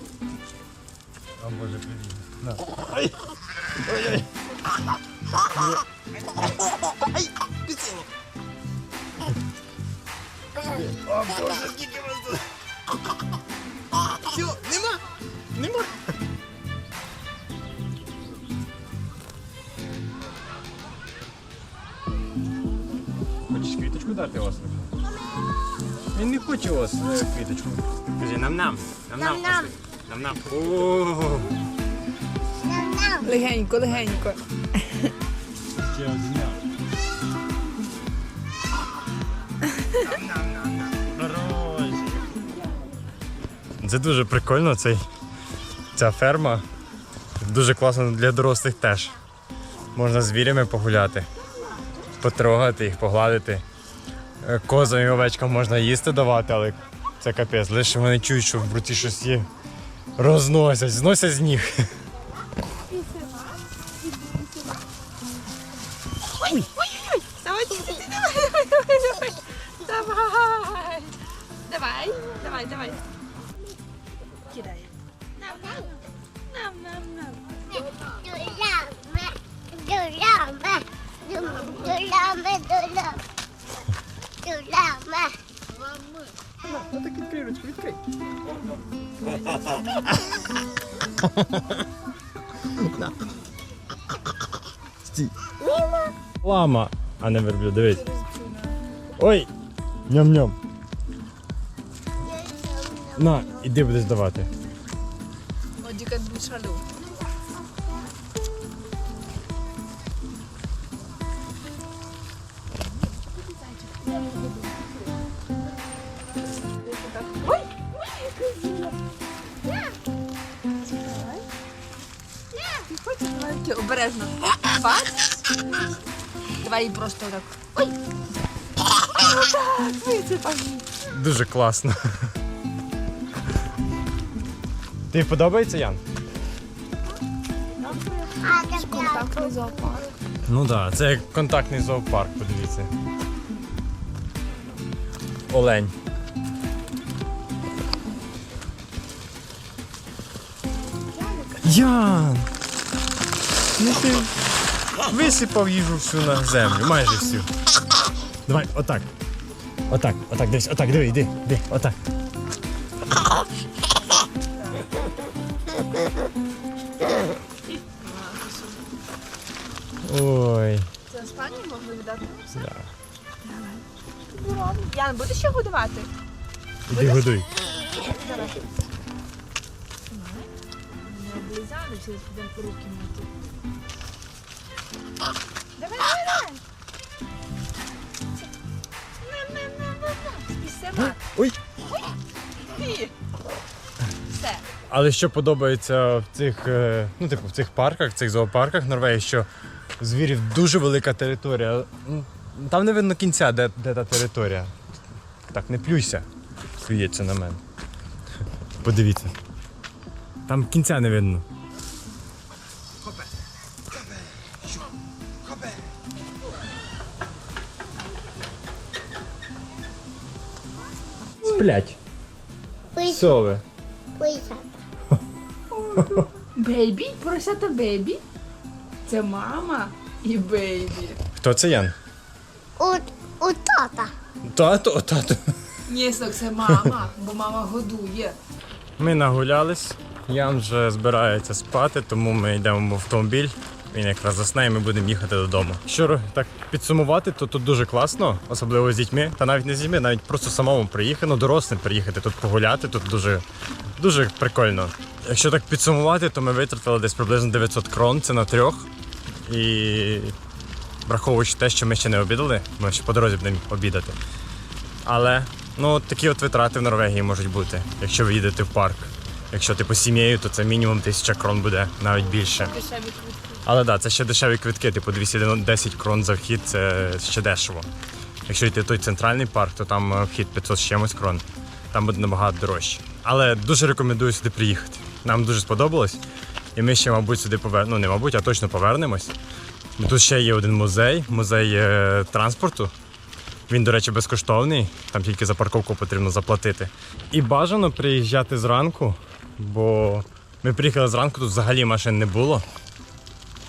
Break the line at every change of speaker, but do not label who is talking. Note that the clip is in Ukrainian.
О боже, привіт. На. Ай! Ой-ой. Ай! Пісені. О боже, скільки вас тут. Все, нема? Нема? Хочеш квіточку дати ослику? Він не хоче ос е, квіточку. Кажи нам-нам. Нам-нам.
Нам-нам.
Нам-нам.
Легенько, легенько.
Ще одня. Це дуже прикольно цей, ця ферма. Дуже класно для дорослих теж. Можна з звірями погуляти, потрогати їх, погладити. Е, козам і овечкам можна їсти давати, але це капець. Лише вони чують, що в бруті щось є. Розносять, зносять з ніг.
Давай, давай, давай, давай, давай. Давай, давай, давай. Кидай. Нам, нам, нам.
Дурама. Дурама. Дурама. Дурама. Дурама.
Так відкрий ручку, відкрий. Стій. Лама, а не верблюд, дивись. Ой! Ням-ням. На, іди будеш давати.
Оді как бушалю. Ой, ой, красиво. Ти хочеш? Давай, таки, обережно. Бац. Давай просто так. Ой. Отак, висипай.
Дуже класно. Тобі подобається, Ян?
Контактний зоопарк.
Ну так, да, це як контактний зоопарк, подивіться. Олень. Ян! Ну ти висипав їжу всю на землю, майже всю. Давай, отак. Отак, отак, дивись, отак, диви, йди, йди, отак. Ой.
Це останнє можна віддати?
Да.
Ян, будеш ще годувати?
Іди годуй.
Не через підемо по руки мити. Давай, давай, давай. На, на, на, на, на. І сама.
Ой!
Все.
Але що подобається в цих, е, ну, типу, в цих парках, цих зоопарках Норвегії, що у звірів дуже велика територія. М, Там не видно кінця, де, де та територія. Так, не плюйся, сміється на мене. Подивіться. Там кінця не видно. Сплять. Сови.
Бейбі? Поросята бейбі? Це мама і бейбі.
Хто це Ян?
У, у тата.
Тато, тато.
Ні, Сок, це мама, бо мама годує.
Ми нагулялись. Ян вже збирається спати, тому ми йдемо в автомобіль. Він якраз засне і ми будемо їхати додому. Що так підсумувати, то тут дуже класно, особливо з дітьми. Та навіть не з дітьми, навіть просто самому приїхати, ну дорослим приїхати тут погуляти. Тут дуже, дуже прикольно. Якщо так підсумувати, то ми витратили десь приблизно 900 крон, це на трьох. І враховуючи те, що ми ще не обідали, ми ще по дорозі будемо обідати. Але ну такі от витрати в Норвегії можуть бути, якщо ви їдете в парк. Якщо ти типу сім'єю, то це мінімум 1000 крон буде, навіть більше. Але да, це ще дешеві квитки, типу 210 крон за вхід, це ще дешево. Якщо йти в той центральний парк, то там е, вхід 500 з чимось крон. Там буде набагато дорожче. Але дуже рекомендую сюди приїхати. Нам дуже сподобалось. І ми ще, мабуть, сюди повернемось. Ну, не мабуть, а точно повернемось. Тут ще є один музей, музей е, транспорту. Він, до речі, безкоштовний, там тільки за парковку потрібно заплатити. І бажано приїжджати зранку, бо ми приїхали зранку, тут взагалі машин не було.